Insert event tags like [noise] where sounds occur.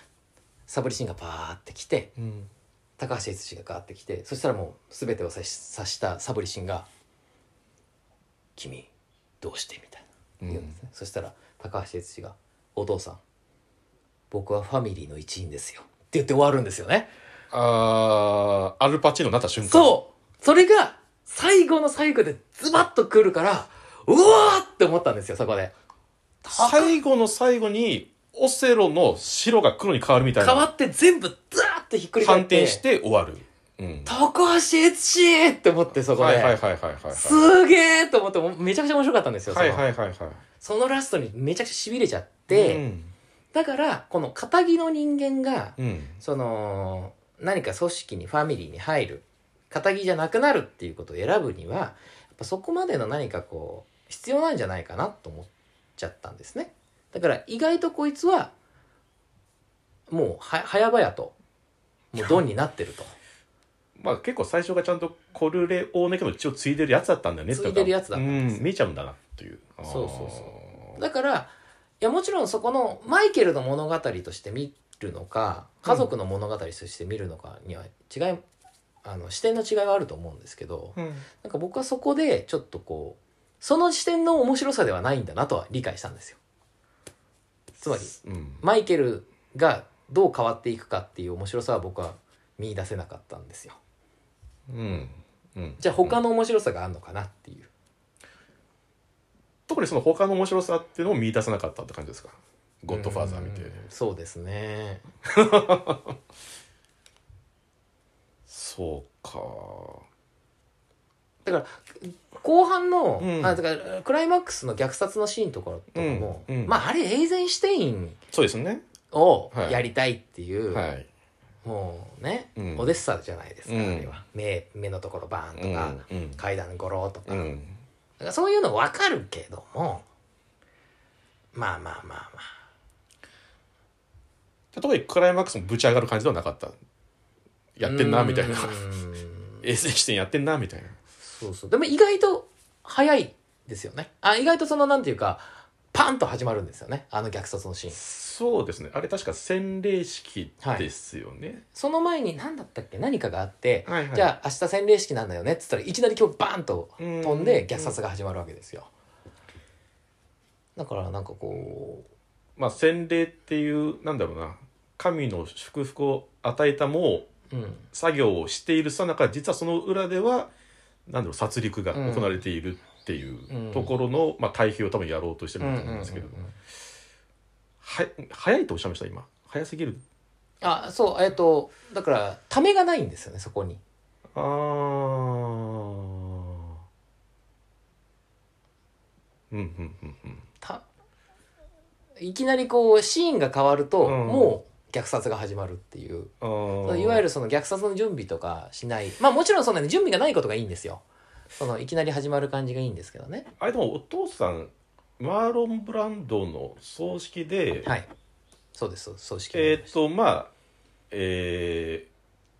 サブリシンがパーって来てうん [laughs] 高橋悦司がガーって来てそしたらもう全てを察し察したサブリシンが「君どうして?」みたいな言うんですね、そしたら高橋悦司が「お父さん僕はファミリーの一員ですよ」って言って終わるんですよね。あーアルパチーノになった瞬間そうそれが最後の最後でズバッとくるからうわーって思ったんですよそこで。最後の最後にオセロの白が黒に変わるみたい変わなって全部ザーってひっくり反返って転して終わる、うん、高橋悦司って思ってそこで、はいはいはいはいはいはいすげえと思ってもうめちゃくちゃ面白かったんですよ、はいそのはいはいはいそのラストにめちゃくちゃしびれちゃって、うんだからこの片木の人間が、うんその何か組織にファミリーに入る片木じゃなくなるっていうことを選ぶにはやっぱそこまでの何かこう必要なんじゃないかなと思っちゃったんですねだから意外とこいつはもうは早々ともうドンになってるとまあ結構最初がちゃんとコルレオーネ家の血を継いでるやつだったんだよねってこ継といでるやつだったんですうん、見えちゃうんだなっていうそうそうそうだからいやもちろんそこのマイケルの物語として見るのか家族の物語として見るのかには違い、あの視点の違いはあると思うんですけど、うんなんか僕はそこでちょっとこうその視点の面白さではないんだなとは理解したんですよ。つまりうんマイケルがどう変わっていくかっていう面白さは僕は見出せなかったんですよ。うんうんじゃあ他の面白さがあるのかなっていう。特にその他の面白さっていうのを見出せなかったって感じですかゴッドファーザー見てうんそうですね。そうかだから後半の、うんあだからクライマックスの虐殺のシーンとかとかも、うんうんまああれエイゼンシュテインそうですねをはいやりたいっていう、はいもうね、うんオデッサじゃないですか、うあんれは目目のところバーンとか、うん階段ゴローとか,、うだんからそういうの分かるけどもまあまあまあまあ特にクライマックスもぶち上がる感じではなかったやってんなみたいなうーん衛星視点やってんなみたいなそうそうでも意外と早いですよねあ意外とそのなんていうかパンと始まるんですよねあの虐殺のシーンそうですねあれ確か洗礼式ですよね、その前に何だったっけ何かがあって、はいはいじゃあ明日洗礼式なんだよねっつったらいきなり今日バーンとうん飛んで虐殺が始まるわけですよだからなんかこまあ洗礼っていうなんだろうな神の祝福を与えたもうううん作業をしているさなか実はその裏ではなんだろう殺戮が行われているっていううんところの、まあ、対比を多分やろうとしてるんだと思うんですけれども、はい早いとおっしゃいました今早すぎるあそうえっとだからためがないんですよねそこにあーうんうんうんうんたいきなりこうシーンが変わると、うんもう虐殺が始まるっていうあそのーいわゆるその虐殺の準備とかしないまあもちろんそんなに準備がないことがいいんですよそのいきなり始まる感じがいいんですけどねあれでもお父さんマーロン・ブランドの葬式で、はいそうですそうです葬式のえーっとまあえ